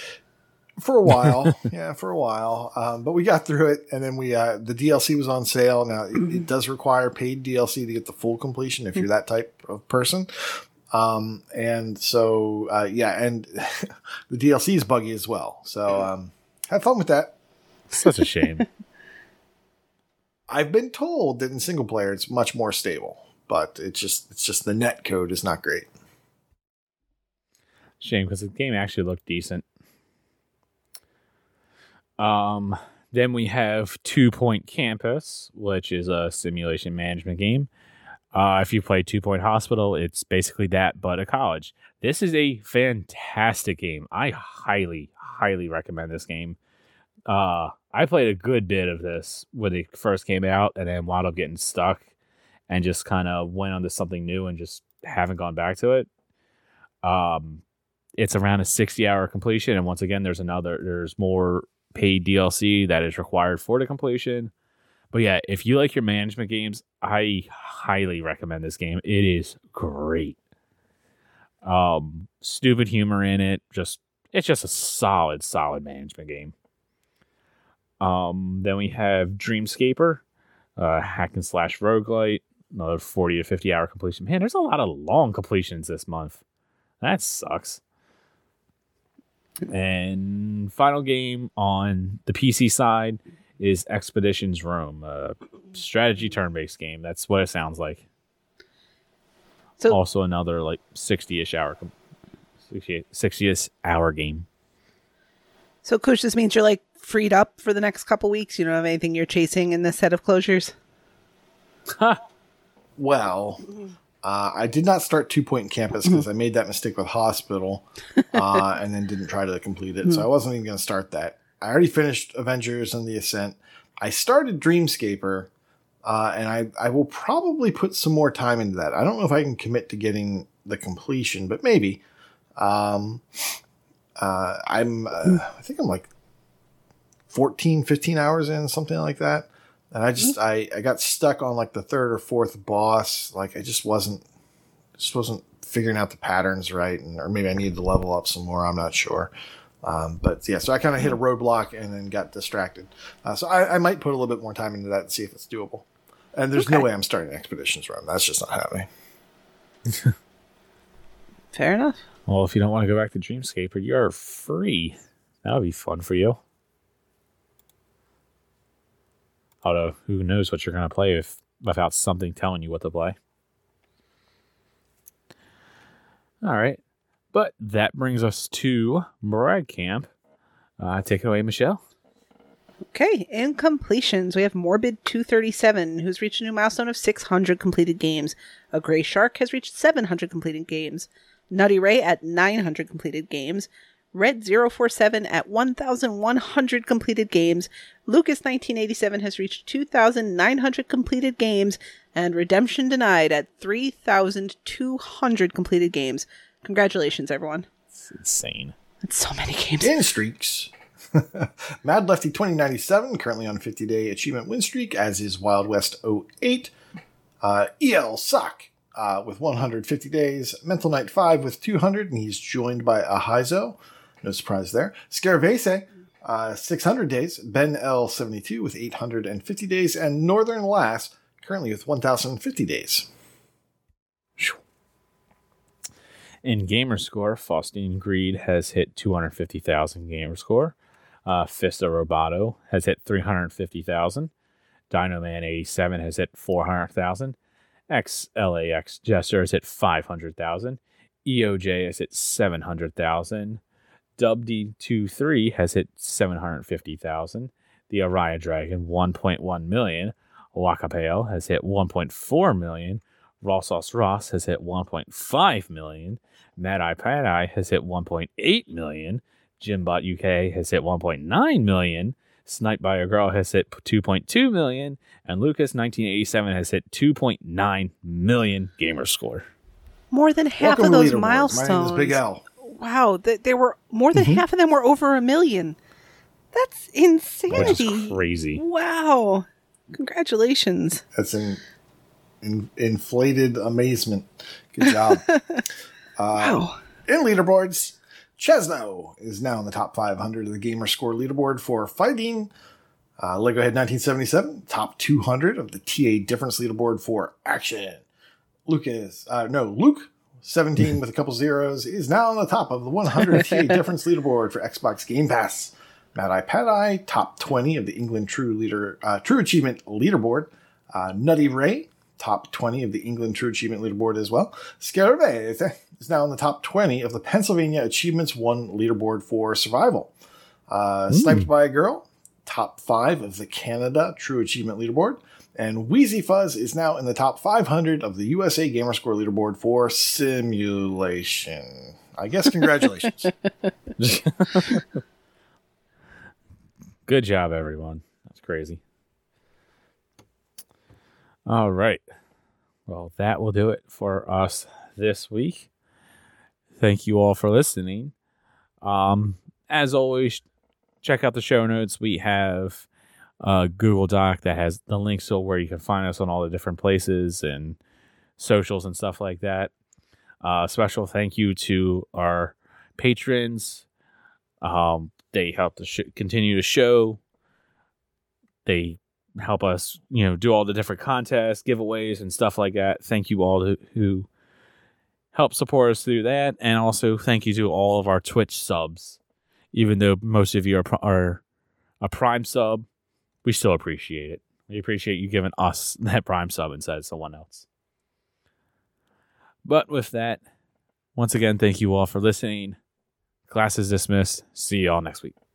for a while, yeah, for a while. Um, but we got through it, and then we uh, the DLC was on sale. Now it, it does require paid DLC to get the full completion if you're that type of person. Um, and so uh, yeah, and the DLC is buggy as well. So um, have fun with that. Such a shame. I've been told that in single player it's much more stable, but it's just it's just the net code is not great. Shame because the game actually looked decent. Um, then we have Two Point Campus, which is a simulation management game. Uh, if you play Two Point Hospital, it's basically that, but a college. This is a fantastic game. I highly, highly recommend this game. Uh, I played a good bit of this when it first came out, and then wound up getting stuck, and just kind of went on to something new, and just haven't gone back to it. Um, it's around a 60 hour completion and once again there's another there's more paid dlc that is required for the completion. But yeah if you like your management games i highly recommend this game. It is great. Um stupid humor in it. Just it's just a solid solid management game. Um then we have dreamscaper uh hack and slash roguelite. Another 40 to 50 hour completion. Man there's a lot of long completions this month. That sucks and final game on the PC side is Expeditions Rome, a strategy turn-based game. That's what it sounds like. So Also another like 60ish hour 60ish hour game. So, Koosh, this means you're like freed up for the next couple weeks. You don't have anything you're chasing in this set of closures. Huh. Well, Uh, I did not start Two Point Campus because I made that mistake with Hospital, uh, and then didn't try to complete it. So I wasn't even going to start that. I already finished Avengers and the Ascent. I started Dreamscaper, uh, and I I will probably put some more time into that. I don't know if I can commit to getting the completion, but maybe. Um, uh, I'm uh, I think I'm like 14, 15 hours in, something like that. And I just I, I got stuck on like the third or fourth boss. Like I just wasn't just wasn't figuring out the patterns right, and or maybe I needed to level up some more. I'm not sure. Um, but yeah, so I kind of hit a roadblock and then got distracted. Uh, so I, I might put a little bit more time into that and see if it's doable. And there's no way I'm starting Expeditions Run. That's just not happening. Fair enough. Well, if you don't want to go back to Dreamscaper, you're free. That would be fun for you. Although, who knows what you're going to play if without something telling you what to play. All right. But that brings us to Brad Camp. Uh, take it away, Michelle. Okay, in completions, we have Morbid 237, who's reached a new milestone of 600 completed games. A Gray Shark has reached 700 completed games. Nutty Ray at 900 completed games. Red 047 at 1,100 completed games. Lucas 1987 has reached 2,900 completed games. And Redemption Denied at 3,200 completed games. Congratulations, everyone. It's insane. That's so many games. In streaks. Mad Lefty 2097, currently on 50 day achievement win streak, as is Wild West 08. Uh, EL Sock uh, with 150 days. Mental Knight 5 with 200, and he's joined by Ahizo. No surprise there. Scaravese, uh, 600 days. Ben L 72 with 850 days. And Northern Lass, currently with 1,050 days. In gamer score, Faustine Greed has hit 250,000 gamer score. Uh, Fista Roboto has hit 350,000. Dino Man 87 has hit 400,000. XLAX Jester has hit 500,000. EOJ has hit 700,000. WD23 has hit 750,000. The Araya Dragon 1.1 million. Wakapeo has hit 1.4 million. Rossos Ross has hit 1.5 million. Mad Eye Pad Eye has hit 1.8 million. Jimbot UK has hit 1.9 million. Snipe by a Girl has hit 2.2 million. And Lucas 1987 has hit 2.9 million gamer score. More than half Welcome of to those Leaderboard. milestones. My name is Big L. Wow, th- there were more than half of them were over a million. That's Which insanity. is crazy. Wow. Congratulations. That's an in, inflated amazement. Good job. Wow. In leaderboards, Chesno is now in the top 500 of the Gamer Score leaderboard for fighting. Uh, Lego Head 1977, top 200 of the TA difference leaderboard for action. Lucas, uh, no, Luke, 17 with a couple zeros, is now on the top of the 100 TA difference leaderboard for Xbox Game Pass. Mad Eye Pad Eye, top 20 of the England True Leader uh, True Achievement leaderboard. Uh, Nutty Ray, top 20 of the England True Achievement leaderboard as well. Scaravese is now in the top 20 of the Pennsylvania Achievements 1 leaderboard for survival. Uh, Sniped by a Girl, top 5 of the Canada True Achievement leaderboard. And Wheezy Fuzz is now in the top 500 of the USA Gamerscore leaderboard for simulation. I guess congratulations. Good job, everyone. That's crazy. All right. Well, that will do it for us this week. Thank you all for listening. Um, as always, check out the show notes. We have a Google Doc that has the links to where you can find us on all the different places and socials and stuff like that. Uh, special thank you to our patrons. Um, they help to sh- continue the show. They help us, you know, do all the different contests, giveaways, and stuff like that. Thank you all to, who help support us through that, and also thank you to all of our Twitch subs. Even though most of you are, are a Prime sub, we still appreciate it. We appreciate you giving us that Prime sub instead of someone else. But with that, once again, thank you all for listening. Class is dismissed. See you all next week.